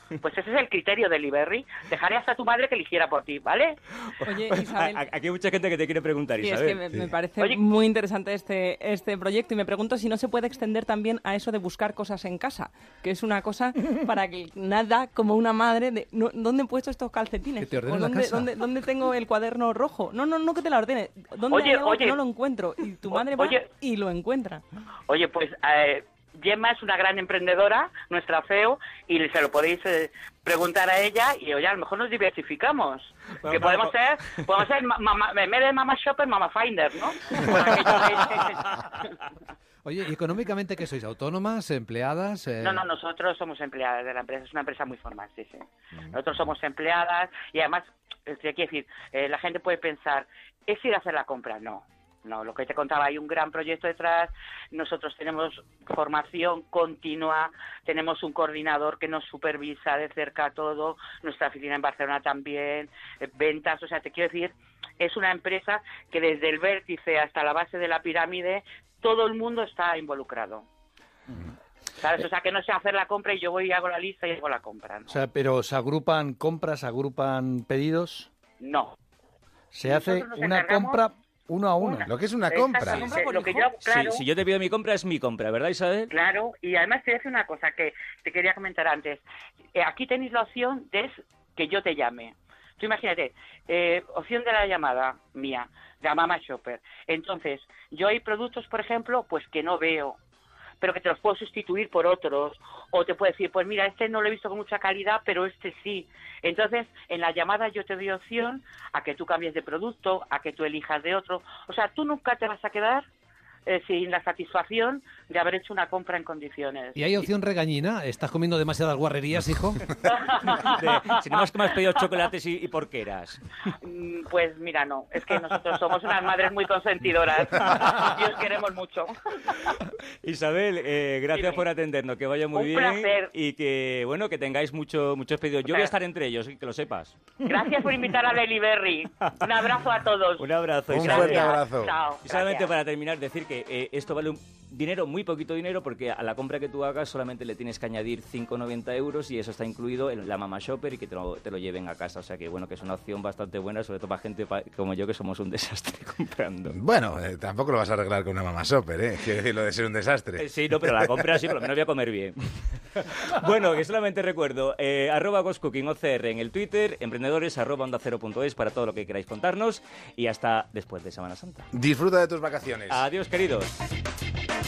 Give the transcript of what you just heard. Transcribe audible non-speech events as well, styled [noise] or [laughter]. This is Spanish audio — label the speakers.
Speaker 1: Pues ese es el criterio de Liberty. Dejarías a tu madre que eligiera por ti, ¿vale?
Speaker 2: Oye, Isabel.
Speaker 3: Aquí hay mucha gente que te quiere preguntar,
Speaker 2: Sí, es
Speaker 3: Isabel.
Speaker 2: que me, me parece
Speaker 1: Oye.
Speaker 2: muy interesante este, este proyecto y me pregunto si no se puede extender también a eso de buscar cosas en casa, que es una cosa [laughs] para que nada como una madre de no- ¿dónde he puesto estos calcetines?
Speaker 4: Que te ordene
Speaker 2: ¿O
Speaker 4: la
Speaker 2: dónde,
Speaker 4: casa.
Speaker 2: dónde- dónde tengo el cuaderno rojo? No, no, no que te la ordene. ¿Dónde
Speaker 1: Oye,
Speaker 2: hay algo que
Speaker 1: oye.
Speaker 2: no lo encuentro? Y tu madre va
Speaker 1: oye.
Speaker 2: y lo encuentra.
Speaker 1: Oye, pues eh, Gemma es una gran emprendedora, nuestra feo, y se lo podéis eh, preguntar a ella y oye, a lo mejor nos diversificamos.
Speaker 3: Bueno,
Speaker 1: que podemos ser, podemos ser ma- ma- en vez de Mama Shopper, Mama Finder, ¿no? [laughs]
Speaker 5: Oye, ¿y económicamente qué sois? ¿Autónomas? ¿Empleadas? Eh,
Speaker 1: No, no, nosotros somos empleadas de la empresa, es una empresa muy formal, sí, sí.
Speaker 5: Mm.
Speaker 1: Nosotros somos empleadas y además, decir, eh, la gente puede pensar, ¿es ir a hacer la compra? No. No, lo que te contaba, hay un gran proyecto detrás. Nosotros tenemos formación continua, tenemos un coordinador que nos supervisa de cerca todo, nuestra oficina en Barcelona también, eh, ventas, o sea, te quiero decir, es una empresa que desde el vértice hasta la base de la pirámide, todo el mundo está involucrado. ¿Sabes? O sea, que no sé hacer la compra y yo voy y hago la lista y hago la compra.
Speaker 4: O sea, pero ¿se agrupan compras, agrupan pedidos?
Speaker 1: No.
Speaker 4: Se hace
Speaker 1: Nosotros
Speaker 4: una compra uno a uno.
Speaker 6: Lo que es una compra.
Speaker 1: Exactamente, lo que yo- claro,
Speaker 3: Si, si yo te pido mi compra, es mi compra, ¿verdad, Isabel?
Speaker 1: Claro, y además te voy a decir una cosa que te quería comentar antes. Eh, aquí tenéis la opción de que yo te llame. Tú imagínate, eh, opción de la llamada mía, de Mama Shopper. Entonces, yo hay productos, por ejemplo, pues que no veo, pero que te los puedo sustituir por otros. O te puedo decir, pues mira, este no lo he visto con mucha calidad, pero este sí. Entonces, en la llamada yo te doy opción a que tú cambies de producto, a que tú elijas de otro. O sea, tú nunca te vas a quedar eh, sin la satisfacción de haber hecho una compra en condiciones.
Speaker 5: ¿Y hay opción regañina? ¿Estás comiendo demasiadas guarrerías, hijo? [laughs]
Speaker 3: De, si no más que me has pedido chocolates y, y porqueras.
Speaker 1: Mm, Pues mira, no, es que nosotros somos unas madres muy consentidoras [laughs] y os queremos mucho.
Speaker 3: Isabel, eh, gracias
Speaker 1: Dime.
Speaker 3: por atendernos, que vaya muy
Speaker 1: Un
Speaker 3: bien
Speaker 1: placer.
Speaker 3: y que bueno que tengáis mucho, muchos pedidos. Yo voy a estar entre ellos, que lo sepas.
Speaker 1: Gracias por invitar a Lely Berry. Un abrazo a todos.
Speaker 3: Un abrazo.
Speaker 6: Un
Speaker 3: Isabel.
Speaker 6: fuerte abrazo.
Speaker 1: Chao.
Speaker 3: Y solamente
Speaker 1: gracias.
Speaker 3: para terminar, decir que eh, esto vale un dinero, muy poquito dinero, porque a la compra que tú hagas solamente le tienes que añadir 5,90 euros y eso está incluido en la Mama Shopper y que te lo, te lo lleven a casa. O sea que bueno, que es una opción bastante buena, sobre todo para gente pa- como yo que somos un desastre [laughs] comprando.
Speaker 6: Bueno, eh, tampoco lo vas a arreglar con una mamá shopper, ¿eh? Quiero decir, lo de ser un desastre.
Speaker 3: Eh, Sí, no, pero la compra sí, por lo menos voy a comer bien. [laughs] bueno, que solamente recuerdo, eh, arroba Ghost-Cooking OCR en el Twitter, emprendedores arroba onda cero punto es para todo lo que queráis contarnos y hasta después de Semana Santa.
Speaker 6: Disfruta de tus vacaciones.
Speaker 3: Adiós, queridos.